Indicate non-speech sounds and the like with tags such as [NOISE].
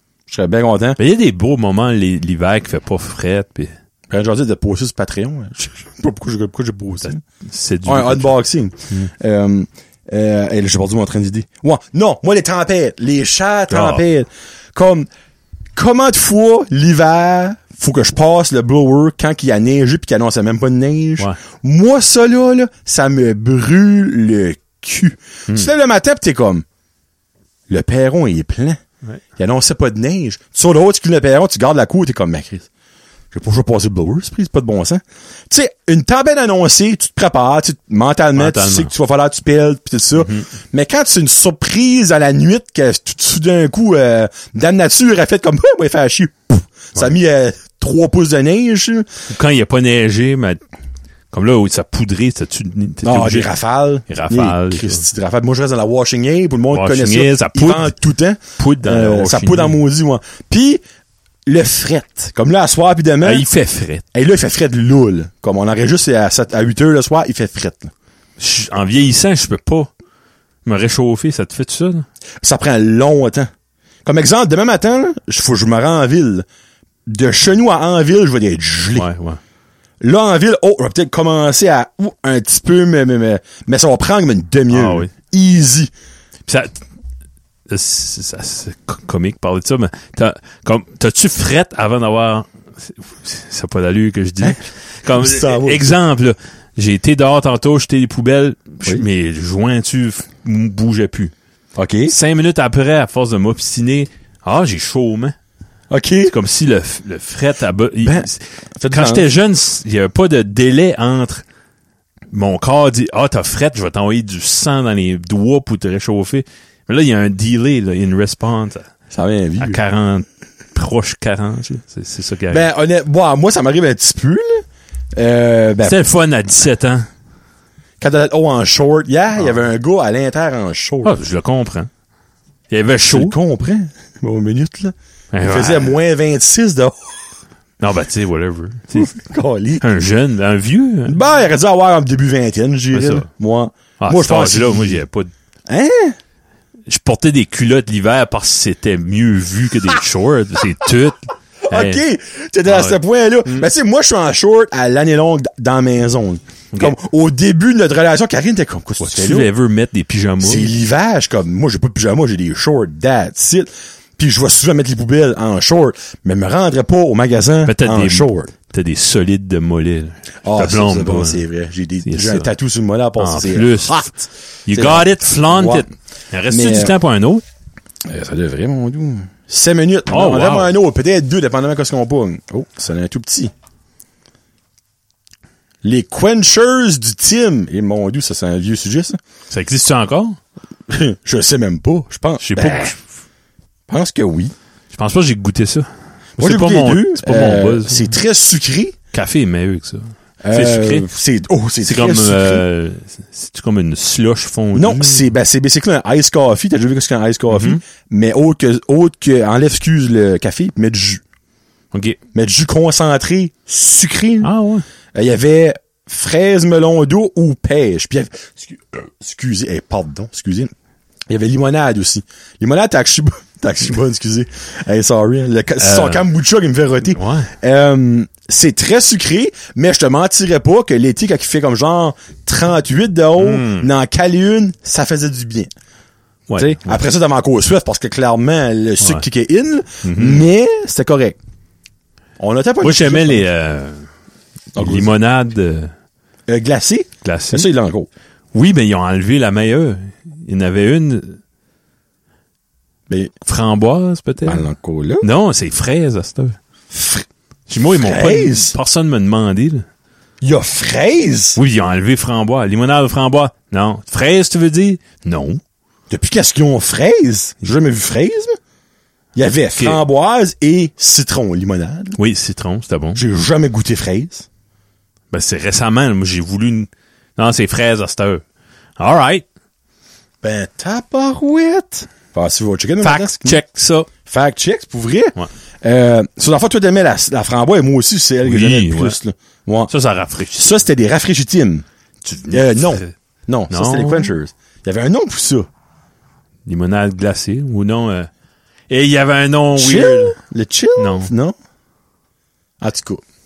Je serais bien content. Mais il y a des beaux moments l'hi- l'hiver qui fait pas fret, puis Quand j'ai dit de poster sur Patreon, [LAUGHS] hein, je sais pas pourquoi j'ai pourquoi j'ai posté. c'est du... Hmm. Ouais, ah, un unboxing. Euh, euh, et là, j'ai perdu mon train d'idée. Ouais, non, moi, les tempêtes, les Ah. chats tempêtes. Comme, comment de fois, l'hiver, faut que je passe le blower quand il a neigé puis qu'il annonçait même pas de neige. Ouais. Moi, ça là, là, ça me brûle le cul. Hmm. Tu te lèves le matin pis t'es comme, le perron, il est plein. Ouais. Il annonçait pas de neige. Tu sors dehors, tu cules le perron, tu gardes la cour, t'es comme, ma crise. J'ai pas toujours passé le blower, c'est pris, c'est pas de bon sens. Tu sais, une tempête annoncée, tu te prépares, tu, mentalement, tu sais Mentalement. Mhm. que tu vas falloir que tu pèles pis tout ça. Mais quand c'est une surprise à la nuit que tout tout d'un coup, euh, Dame Nature a fait comme, ah, moi, il fait chier. Pouf! Ça a mis euh, trois pouces de neige. là. Ou Quand il y a pas neigé, mais... Comme là, où ça poudré, t'as-tu... t'es Non, obligé- des rafales. Des rafales, Des des Christy de rafales. Moi, je reste dans la washing air. Pour le monde Washing connaît Air, ça. ça Ils poudre. vendent tout le temps. Poudre dans la Euh, Ça washing poudre en air. maudit, ouais. Puis, le fret. Comme là, à soir puis demain. Ah, il fait fret. Et là, il fait fret loul. Comme on enregistre à, 7 à 8 heures le soir, il fait fret. là. Je- en vieillissant, je peux pas me réchauffer. Ça te fait tout ça? là? Ça prend longtemps. Comme exemple, demain matin, là, je- faut que je me rends en ville. De chez nous à Anville, je vais être gelé. Ouais, ouais. Là, en ville, oh, on va peut-être commencer à ouh, un petit peu, mais, mais, mais, mais ça va prendre comme une demi-heure. Ah oui. Easy. Puis ça, euh, c'est- ça- c'est co- comique de parler de ça, mais t'as, comme, t'as-tu frette avant d'avoir, c'est- ça a pas d'allure que je dis. Comme, Ça va. exemple, là, j'ai été dehors tantôt, jeté les poubelles, je- Oui. mes jointures f- m- bougeaient plus. OK. Cinq minutes après, à force de m'obstiner, ah, j'ai chaud, man. OK. C'est comme si le, f- le fret à bas- il- Ben, c'est- faites quand sens. j'étais jeune, c- il n'y avait pas de délai entre mon corps dit Ah, t'as fret, je vais t'envoyer du sang dans les doigts pour te réchauffer. Mais là, il y a un delay, là, il y a une response à- Ça vient à, vite. 40, proche 40. là. C'est c'est ça qui arrive. Ben, honnêtement, moi, ça m'arrive un petit peu, là. Euh, ben, C'était le fun à 17 ans. quand t'as oh, en short, hier, il y avait un gars à l'inter en short. Ah, je le comprends. Il y avait Tu le chaud. Ben, comprends? Bon, minute, là. Il Ah. Ouais. faisait moins 26 dehors. [LAUGHS] Non, bah, tu sais, whatever. Tu sais, Calique. un jeune, un vieux. hein. Ben, il aurait dû avoir en début vingtaine, je C'est dirais. ça. là. Moi, Ah, moi moi, je pense. là moi, j'avais pas de- Hein? Je portais des culottes l'hiver parce que c'était mieux [LAUGHS] vu que des shorts. C'est tout. Hey, OK, t'étais à Ah, ce ouais. point-là. Mais tu sais, moi, je suis en short à l'année longue d- dans la maison. Comme au début de notre relation, Karine était comme, quoi, tu fais tu là? veux mettre des pyjamas? C'est l'hiver, je suis comme, moi, j'ai pas de pyjama, j'ai des shorts, that's it. Puis je vais souvent mettre les poubelles en short, mais je me rendrais pas au magasin Peut-être en des short. T'as des solides de mollets. là. Ah, Je te ça, blâme c'est pas, bon, hein. c'est vrai. J'ai des, C'est j'ai un ça. tatou sur moi là, pour En plus. Ah! You C'est got vrai. it, flaunt Ouais. it. Il reste Mais, du euh, temps pour un autre? ça devrait, mon doux. 5 minutes. Oh, on en wow. a un autre, peut-être deux, dépendamment de ce qu'on pogne. Oh, ça en a un tout petit. Les quenchers du team. Et mon dieu, ça c'est un vieux sujet, ça. Ça existe-tu encore? je sais même pas, je pense. Je sais Ben, pas. Je- Je pense que oui. Je pense pas que j'ai goûté ça. Moi, j'ai c'est pas, goûté les mon, deux. c'est pas Euh, mon buzz. C'est très sucré. Café est meilleur que ça. Euh, c'est sucré. C'est, oh, c'est, C'est très comme, sucré. euh, c'est comme une slush fondue. Non, c'est ben, c'est basically un ice coffee. T'as déjà vu ce qu'est un ice coffee? Mm-hmm. Mais autre que, autre que, enlève, excuse, le café, mais du jus. OK. Mais du jus concentré, sucré. là. Ah ouais. Euh, Il y avait fraise, melon d'eau ou pêche. Puis il y avait- excu- euh, excusez, eh, pardon, excusez. Il y avait limonade aussi. Limonade, t'as que je suis bon- t'as que je suis bon, excusez. [LAUGHS] Hey, sorry. hein. Le, ca- c'est son Euh. kombucha qui me fait roter. Ouais. Euh, c'est très sucré, mais je te mentirais pas que l'été, quand il fait comme genre 38 de haut, Mm. n'en caler une, ça faisait du bien. Ouais. T'sais, Après ça, t'avais encore Swift parce que clairement, le sucre kickait in, mais c'était correct. On n'était pas Mhm. Moi, du sucre, j'aimais les, euh, Ah, les vas-y. limonades euh, euh, glacé. glacées. Ça, il l'a encore. Oui, mais ils ont enlevé la meilleure. Il y en avait une Mais, framboise, peut-être. ben, il l'a encore là. non, c'est fraise, à cette heure. Puis Moi, ils m'ont pas... Fraise? Personne m'a demandé, là. Il y a fraise. Oui, ils ont enlevé framboise. Limonade aux framboise. Non. Fraise, tu veux dire? Non. Depuis qu'est-ce qu'ils ont fraise? J'ai jamais vu fraise, moi. Il y avait framboise et citron limonade. Oui, citron, c'était bon. J'ai jamais goûté fraise. Ben, c'est récemment, là, moi, j'ai voulu une... Non, c'est fraise à cette heure. All right. Ben, taparouette. Enfin, si vous checker dans le Fact, desk. check ça. Fact check, c'est pour vrai. Ouais. Euh, sur la fois, toi, t'aimais la, la framboise, moi aussi, c'est elle que Oui, j'aimais le ouais. plus, là. Ouais. Ça, ça rafraîchit. Ça, c'était des rafraîchitimes. Euh, non. Non, ça, Non. c'était les quenchers. Il y avait un nom pour ça. Limonade glacée, ou non. euh, Et il y avait un nom Chill? weird. Le chill? Non. Non? En tout cas.